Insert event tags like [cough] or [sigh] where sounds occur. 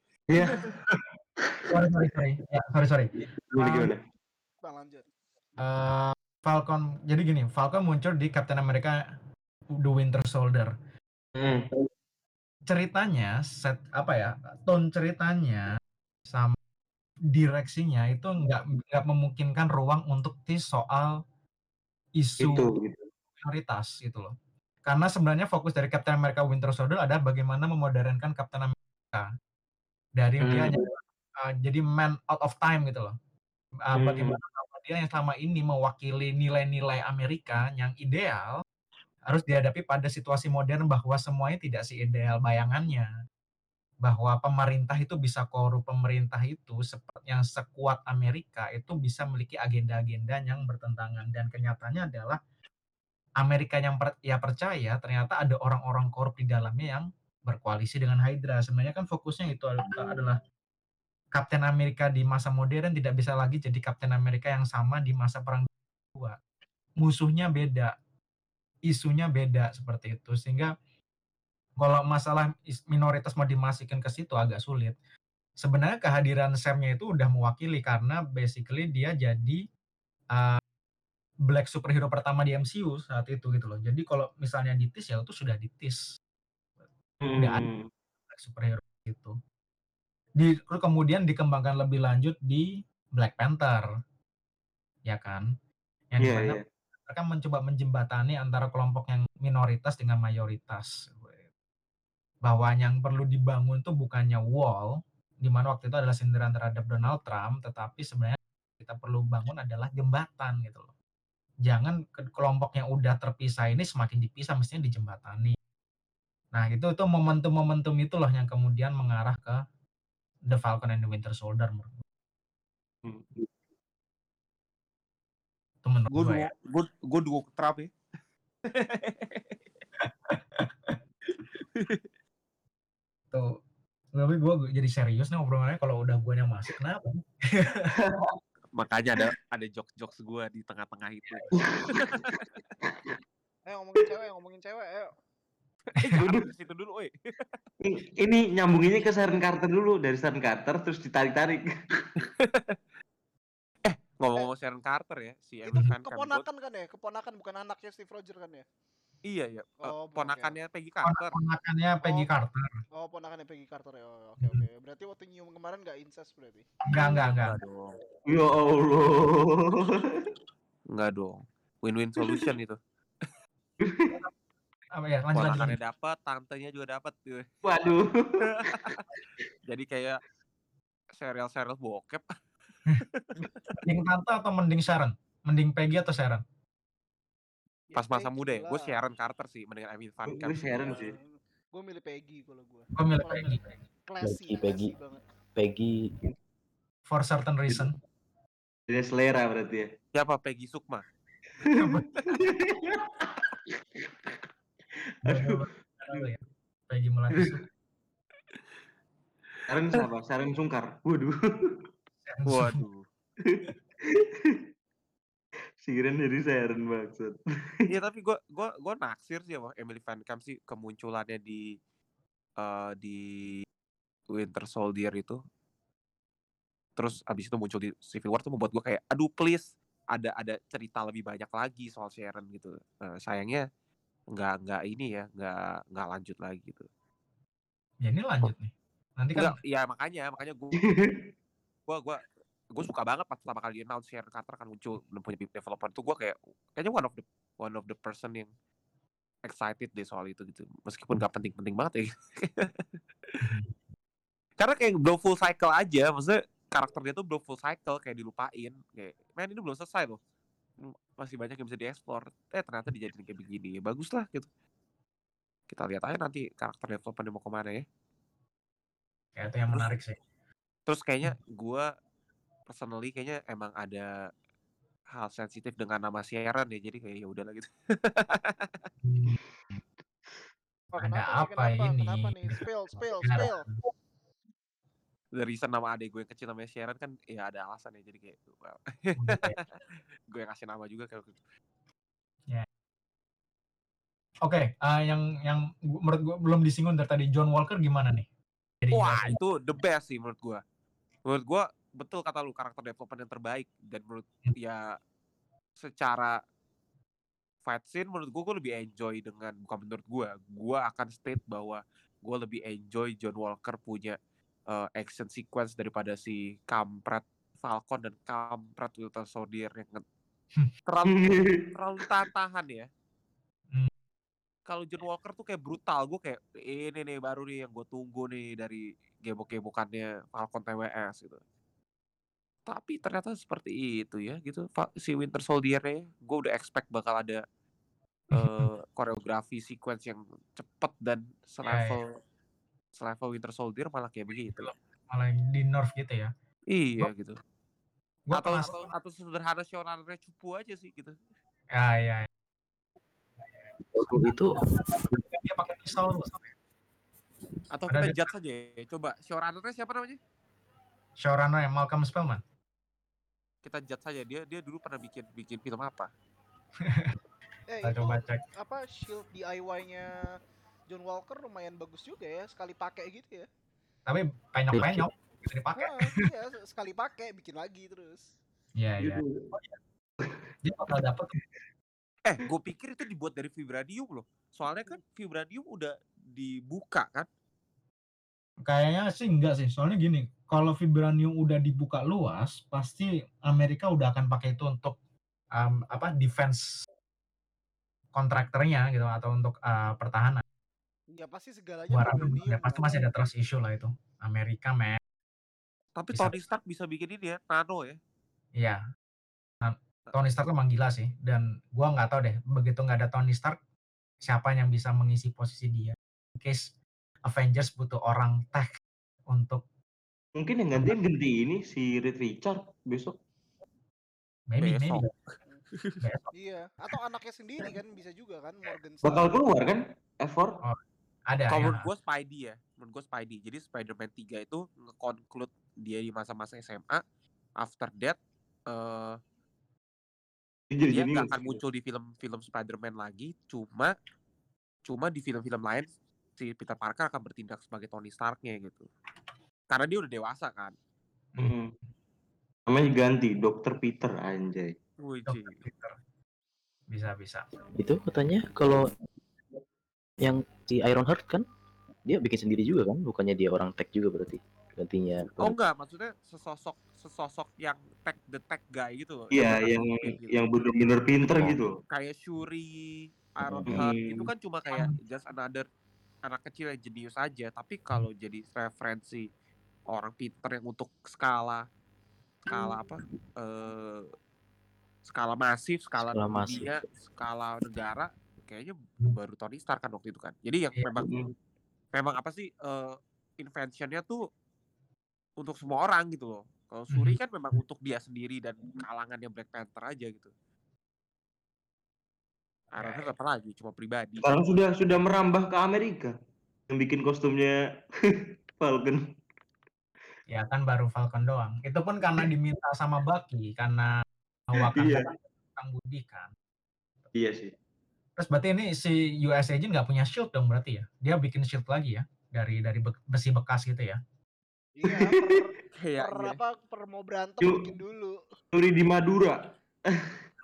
Iya [laughs] sorry sorry sorry. Ya sorry sorry. Gimana Um, gimana? Bang lanjut. Eh, Falcon jadi gini Falcon muncul di Captain America The Winter Soldier. Mm. ceritanya set apa ya tone ceritanya sama direksinya itu nggak nggak memungkinkan ruang untuk tis soal isu itu gitu. minoritas gitu loh. Karena sebenarnya fokus dari Captain America Winter Soldier adalah bagaimana memodernkan Captain America. Dari dia Hmm. hanya uh, jadi man out of time gitu loh. Uh, Hmm. bagaimana bahwa dia yang selama ini mewakili nilai-nilai Amerika yang ideal harus dihadapi pada situasi modern bahwa semuanya tidak seideal bayangannya. Bahwa pemerintah itu bisa korup pemerintah itu seperti yang sekuat Amerika itu bisa memiliki agenda-agenda yang bertentangan. Dan kenyataannya adalah Amerika yang per, ya percaya ternyata ada orang-orang korup di dalamnya yang berkoalisi dengan Hydra. Sebenarnya kan fokusnya itu adalah Kapten Amerika di masa modern tidak bisa lagi jadi Kapten Amerika yang sama di masa perang dua. Musuhnya beda. Isunya beda seperti itu. Sehingga kalau masalah minoritas mau dimasukin ke situ agak sulit. Sebenarnya kehadiran Sam-nya itu udah mewakili karena basically dia jadi uh, black superhero pertama di MCU saat itu gitu loh. Jadi kalau misalnya ditis ya itu sudah ditis. Udah ada black superhero gitu di kemudian dikembangkan lebih lanjut di Black Panther. Ya kan? Yang Iya, di mana iya. mereka mencoba menjembatani antara kelompok yang minoritas dengan mayoritas. Bahwa yang perlu dibangun tuh bukannya wall di mana waktu itu adalah sindiran terhadap Donald Trump tetapi sebenarnya kita perlu bangun adalah jembatan gitu loh. Jangan ke- kelompok yang udah terpisah ini semakin dipisah mestinya dijembatani. Nah itu itu momentum-momentum itulah yang kemudian mengarah ke The Falcon and the Winter Soldier menurut gue. Hmm. itu menurut Gue ya gue gue duo Trump ya. tuh tapi gue jadi serius nih obrolannya kalau udah gue yang masuk kenapa [laughs] Makanya ada ada jokes-jokes gue di tengah-tengah itu. [laughs] Eh ngomongin cewek, ngomongin cewek, ayo. Eh jangan ke situ dulu, woi. Ini- Ini nyambunginnya ke Sharon Carter dulu dari Sharon Carter terus ditarik-tarik. [laughs] Ngomong-ngomong Sharon Carter ya, si Itu Emily Van keponakan kan ya? Keponakan bukan anaknya Steve Roger kan ya? Iya, iya. Eh, Oh, oke. ponakannya Peggy Carter. Ponakannya Peggy Oh. Carter. Oh, ponakannya Peggy Carter ya. Oh, Oke, oke. Berarti waktu nyium kemarin nggak incest berarti. Enggak, enggak, enggak. Enggak dong. Ya Allah. Enggak dong. Win-win solution itu. [laughs] Apa ya? Lanjut lanjut. Dapat, tantenya juga dapat gitu. Waduh. [laughs] Jadi kayak serial-serial bokep. [laughs] Mending tante atau mending Sharon? Mending Peggy atau Sharon? Pas masa Peggy muda ya, gue. Sharon Carter sih, mendingan Emily Van Gua- Camp. gua Sharon sih. Gue milih Peggy kalau gue. Gue milih Peggy. Classy, Peggy, Peggy. For certain reason. Jadi selera berarti ya. Siapa Peggy Sukma? [laughs] Aduh. Aduh ya. Peggy Melati Sukma. Sharon siapa? Sharon Sungkar. Waduh. Waduh. [laughs] Siren dari Sharon maksud. Iya tapi gue gua gua naksir sih sama Emily Van Camp sih kemunculannya di eh di Winter Soldier itu. Terus abis itu muncul di Civil War tuh membuat gue kayak aduh please ada ada cerita lebih banyak lagi soal Sharon gitu. Eh, sayangnya nggak nggak ini ya nggak nggak lanjut lagi gitu. Ya ini lanjut nih. Nanti kan Enggak, ya makanya makanya gue [laughs] gue gue gue suka banget pas pertama kali announce Sharon Carter kan muncul dan punya developer tuh gue kayak kayaknya one of the one of the person yang excited deh soal itu gitu meskipun gak penting-penting banget ya [laughs] karena kayak belum full cycle aja maksudnya karakter dia tuh belum full cycle kayak dilupain kayak men ini belum selesai loh masih banyak yang bisa dieksplor eh ternyata dijadiin kayak begini bagus lah gitu kita lihat aja nanti karakter development mau ke mana ya kayak itu yang menarik sih. Terus kayaknya gua personally kayaknya emang ada hal sensitif dengan nama Sharon ya jadi kayak ya udahlah gitu. Hmm, Oh, Ada kenapa apa kenapa? ini? Kenapa nih? Spill, spill, spill. The reason nama adik gue yang kecil namanya Sharon kan ya ada alasan ya jadi kayak well, udah kayak- [laughs] gue yang kasih nama juga kayak gitu. Oke, eh, yang yang gua- menurut gue belum disinggung dari tadi John Walker gimana nih? Jadi Wah, itu the best sih menurut gua. Menurut gua betul kata lu karakter development yang terbaik dan menurut Hmm. ya secara fight scene menurut gua gua lebih enjoy dengan bukan menurut gua, gua akan state bahwa gua lebih enjoy John Walker punya eh, action sequence daripada si kampret Falcon dan kampret Winter Soldier yang [laughs] terlalu terlalu tahan ya. Hmm. Kalau John Walker tuh kayak brutal, gue kayak ini nih baru nih yang gue tunggu nih dari gebok-gebokannya Falcon TWS gitu. Tapi ternyata seperti itu ya gitu. Si Winter Soldier nya gue udah expect bakal ada [laughs] eh, koreografi sequence yang cepet dan selevel selevel Winter Soldier malah kayak begitu. malah di nerf gitu ya. Iya gitu. Gue Atau atau, atau sederhana showrunner cupu aja sih gitu. ya ya. ya. waktu itu Dia pakai pisau loh. Atau Ada kita di- judge aja ya. Coba showrunner siapa namanya? Showrunner yang Malcolm Spellman. Kita judge saja dia dia dulu pernah bikin bikin film apa? [laughs] Eh, itu coba cek. apa shield DIY-nya John Walker lumayan bagus juga ya, sekali pakai gitu ya. Tapi penyok-penyok bisa dipakai. Ah, iya, sekali pakai bikin lagi terus. Iya iya. Dia bakal dapet Eh, gue pikir itu dibuat dari vibranium loh. Soalnya kan vibranium udah dibuka kan. Kayaknya sih enggak sih. Soalnya gini, kalau vibranium udah dibuka luas, pasti Amerika udah akan pakai itu untuk um, apa defense kontraktornya gitu atau untuk uh, pertahanan. Ya pasti segalanya vibranium ya, pasti masih ada trust issue lah itu. Amerika men. Tapi Bisa. Tony Stark bisa bikin ini ya, nano ya. Iya. Nah, Tony Stark emang gila sih dan gua nggak tahu deh begitu nggak ada Tony Stark siapa yang bisa mengisi posisi dia. In case Avengers butuh orang tech untuk Mungkin yang gantian ganti ini si Reed Richard besok. maybe maybe Besok. besok. Iya, atau anaknya sendiri kan bisa juga kan Morgan Bakal keluar kan? F4? Ada Kalau ya. menurut gue Spidey ya, menurut gue Spidey. Jadi Spider-Man 3 itu nge-conclude dia di masa-masa SMA. After that, eh Dia jadi dia nggak akan muncul di film-film Spider-Man lagi. Cuma Cuma di film-film lain si Peter Parker akan bertindak sebagai Tony Stark-nya gitu. Karena dia udah dewasa kan. Hmm. Namanya ganti Dokter Peter anjay. Wih, Dr. Peter. Bisa bisa. Itu katanya kalau yang si Ironheart kan dia bikin sendiri juga kan, bukannya dia orang tech juga berarti gantinya. Oh enggak, maksudnya sesosok sesosok yang tech the tech guy gitu loh. Iya, yang gitu. yang bener-bener pinter Oh. gitu. kayak Shuri, Ironheart Hmm. itu kan cuma kayak just another anak kecil yang jenius aja. Tapi kalau jadi referensi orang pinter yang untuk skala skala apa? eh skala masif, skala, Skala masif. dunia, skala negara, kayaknya baru Tony Stark kan waktu itu kan. Jadi yang Iya. memang memang apa sih eh inventionnya tuh untuk semua orang gitu loh. Kalau Shuri kan memang untuk dia sendiri dan kalangannya Black Panther aja gitu. Ironheart apa lagi? Cuma pribadi. Sekarang sudah sudah merambah ke Amerika. Yang bikin kostumnya [laughs] Falcon. Ya kan baru Falcon doang. Itu pun karena diminta sama Bucky karena Wakanda Iya. kan budi kan. Iya sih. Terus berarti ini si US agent nggak punya shield dong berarti ya? Dia bikin shield lagi ya dari dari be- besi bekas gitu ya? Iya, [laughs] per, Iya, per iya. apa per mau berantem Yuk. bikin dulu. Nuri di Madura.